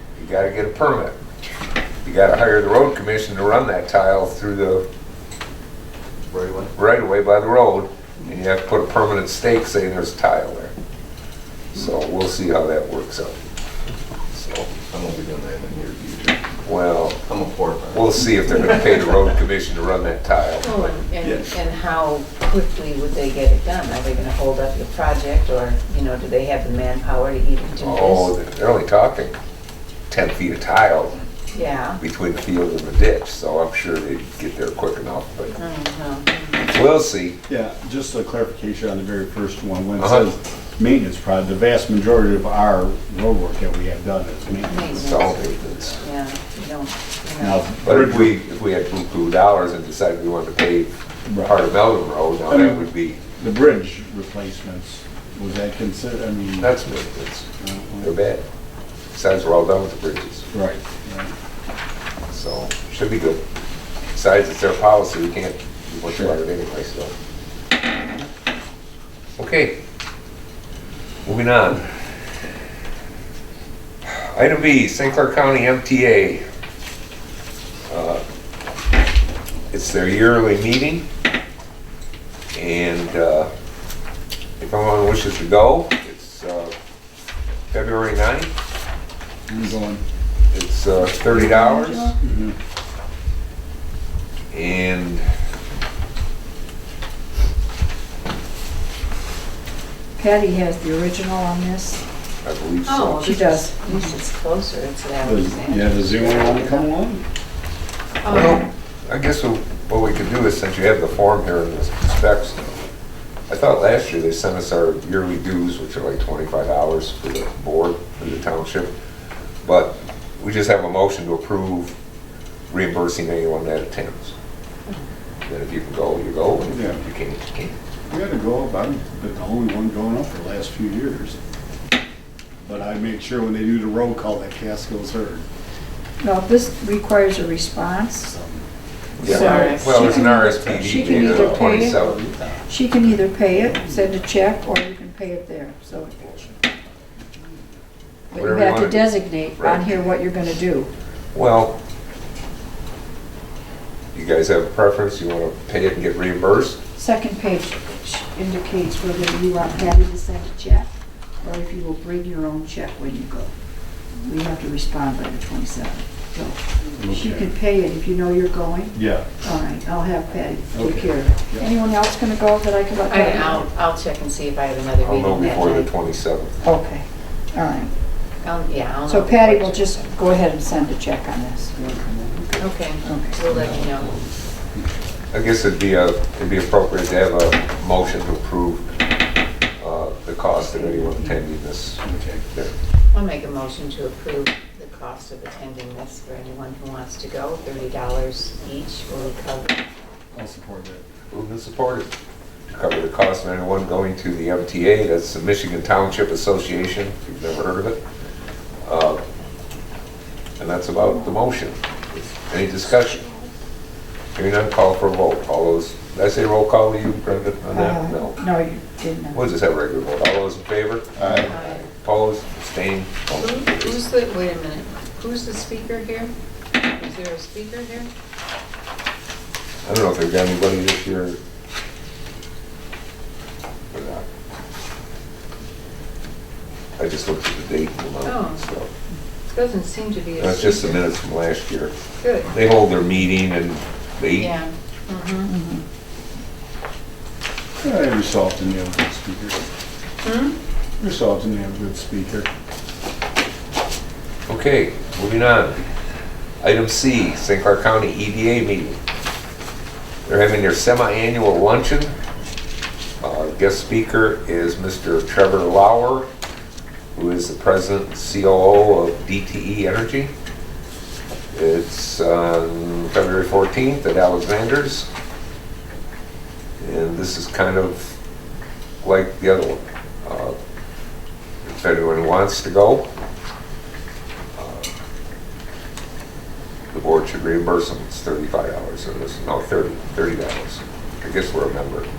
you gotta get a permit. You gotta hire the road commission to run that tile through the right away. right away by the road, and you have to put a permanent stake saying there's tile there. So we'll see how that works out. So, I'm gonna be doing that in the near future. well, I'm a poor man. we'll see if they're gonna pay the road commission to run that tile. Well, and, and Yes. and how quickly would they get it done? Are they gonna hold up the project, or, you know, do they have the manpower to even do Oh, this? they're only talking ten feet of tile Yeah. between the field and the ditch, so I'm sure they'd get there quick enough, but Mhm. we'll see. Yeah, just a clarification on the very first one, when it Uh-huh. says maintenance project, the vast majority of our roadwork that we have done is maintenance. So, Mm-hmm. Yeah, you don't, you Now, know, but if we, if we had blue dollars and decided we wanted to pave Right. part of Meldon Road, now I that mean- would be, The bridge replacements, was that considered, I mean? that's maintenance. They're uh, bad. Besides, we're all done with the bridges, Right, right. so should be good. Besides, it's their policy, we can't do much about it anyway, so. Okay. Moving on. Item B, St. Clair County MTA. Uh, It's their yearly meeting. And uh, if anyone wishes to go, it's uh, February 9th. I'm going, It's uh, thirty dollars. Mhm. And Patty has the original on this. I believe oh, so. She this does. is, this is closer to that. Does- yeah, does anyone want to come along? Well, I guess wh- what we could do is, since you have the form here in the specs, I thought last year they sent us our yearly dues, which are like twenty-five dollars for the board, for the township. But we just have a motion to approve reimbursing anyone that attends. Then if you can go, you go, and Yeah. if you can't, you can't. We gotta go up, I've been the only one going up for the last few years. But I make sure when they do the roll call that Casco's heard. No, this requires a response. Yeah. Sorry. Well, there's an She RSPD can either pay data, it- twenty-seven. She can either pay it, send a check, or you can pay it there, so. But you Whatever you have to wanna- designate Right. on here what you're gonna do. Well, you guys have a preference, you want to pay it and get reimbursed? Second page indicates whether you want Patty to send a check, or if you will bring your own check when you go. We have to respond by the 27th, so she Oh. Okay. can pay it if you know you're going. Yeah, All right, I'll have Patty take Okay. care of it. Anyone else gonna go that I can let I, Patty know? I'll, I'll check and see if I have another I'll know meeting that before the night. 27th. Okay, all right. I'll- Oh, Yeah, I'll know. So Patty before- will just go ahead and send a check on this. Okay, Okay. we'll let you know. I guess it'd be, a- it'd be appropriate to have a motion to approve uh, the cost of anyone attending this. okay. I'll make a motion to approve the cost of attending this for anyone who wants to go. Thirty dollars each will cover. I'll support that. Moved and supported. To cover the cost of anyone going to the MTA, that's the Michigan Township Association, if you've never heard of it. Uh, And that's about the motion. Any discussion? Hearing none, call for a vote. All those, did I say roll call to you, Brendan, on that? No. Uh, No, you didn't. We'll just have a regular vote. All those in favor? Aye. Opposed, abstained, motion Who- carries. Who's the, wait a minute, who's the speaker here? Is there a speaker here? I don't know if they've got anybody this year. or not. I just looked at the date and the month, Oh. so. Doesn't seem to be a speaker. That's Uh, just the minutes from last year. Good, They hold their meeting and they eat. yeah. Mhm. Yeah, Every so often you have a good speaker. Hmm? Every so often you have a good speaker. Okay, moving on. Item C, St. Clair County EDA meeting. They're having their semi-annual luncheon. Uh, Guest speaker is Mr. Trevor Lauer, who is the president and COO of DTE Energy. It's on February 14th at Alexander's. And this is kind of like the other one. Uh, If anyone wants to go, the board should reimburse them, it's thirty-five dollars, or this, no, thirty, thirty dollars. I guess we're a member,